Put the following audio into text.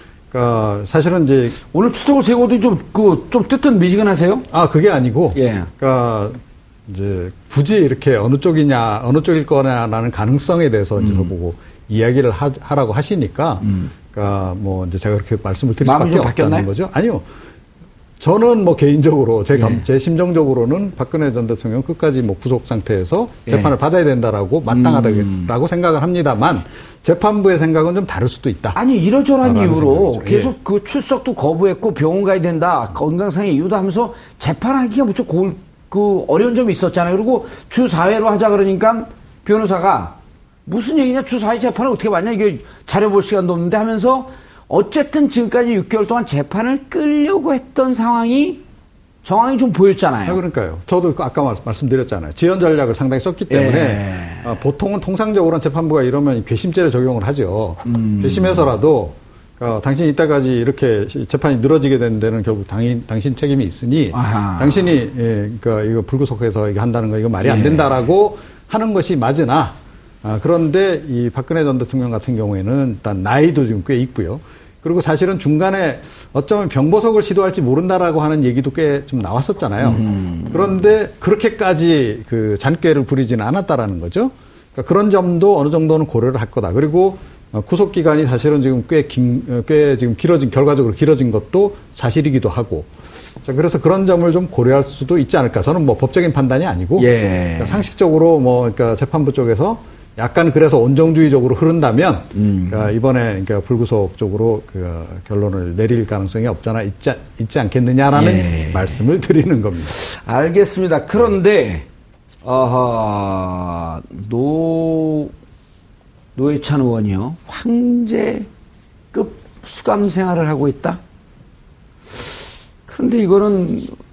그러니까 사실은 이제 오늘 추석을 세고도 좀그좀 뜻은 미지근하세요? 아 그게 아니고, 예. 그러니까 이제 굳이 이렇게 어느 쪽이냐 어느 쪽일 거냐라는 가능성에 대해서 음. 이제 보고 이야기를 하, 라고 하시니까 음. 그러니까 뭐 이제 제가 그렇게 말씀을 드릴 수밖에 없다는 바뀌었나요? 거죠. 아니요. 저는 뭐 개인적으로 제, 감, 예. 제 심정적으로는 박근혜 전 대통령 끝까지 뭐 구속 상태에서 예. 재판을 예. 받아야 된다라고 마땅하다고 음. 생각을 합니다만 재판부의 생각은 좀 다를 수도 있다. 아니 이러저러한 이유로 예. 계속 예. 그 출석도 거부했고 병원 가야 된다 건강상의 이유도 하면서 재판하기가 무척 고울, 그 어려운 점이 있었잖아요. 그리고 주 4회로 하자 그러니까 변호사가 무슨 얘기냐 주사위 재판을 어떻게 받냐 이게 자료 볼 시간도 없는데 하면서 어쨌든 지금까지 6개월 동안 재판을 끌려고 했던 상황이 정황이 좀 보였잖아요. 아, 그러니까요. 저도 그 아까 말씀드렸잖아요. 지연 전략을 상당히 썼기 때문에 예. 어, 보통은 통상적으로는 재판부가 이러면 궤심죄를 적용을 하죠. 음. 괘씸해서라도 어, 당신이 이때까지 이렇게 재판이 늘어지게 된 데는 결국 당인, 당신 책임이 있으니 아하. 당신이 예, 그러니까 이거 불구속해서 이거 한다는 거 이거 말이 예. 안 된다라고 하는 것이 맞으나 아, 그런데 이 박근혜 전 대통령 같은 경우에는 일단 나이도 지금 꽤 있고요. 그리고 사실은 중간에 어쩌면 병보석을 시도할지 모른다라고 하는 얘기도 꽤 좀 나왔었잖아요. 음. 그런데 그렇게까지 그 잔꾀를 부리지는 않았다라는 거죠. 그러니까 그런 점도 어느 정도는 고려를 할 거다. 그리고 어, 구속 기간이 사실은 지금 꽤 긴, 어, 꽤 지금 길어진, 결과적으로 길어진 것도 사실이기도 하고. 자, 그래서 그런 점을 좀 고려할 수도 있지 않을까. 저는 뭐 법적인 판단이 아니고. 예. 그러니까 상식적으로 뭐, 그러니까 재판부 쪽에서 약간 그래서 온정주의적으로 흐른다면 음. 그러니까 이번에 그러니까 불구속 쪽으로 그 결론을 내릴 가능성이 없잖아 있지, 있지 않겠느냐라는 예. 말씀을 드리는 겁니다. 알겠습니다. 그런데 어허, 노 노회찬 의원이요 황제급 수감 생활을 하고 있다. 그런데 이거는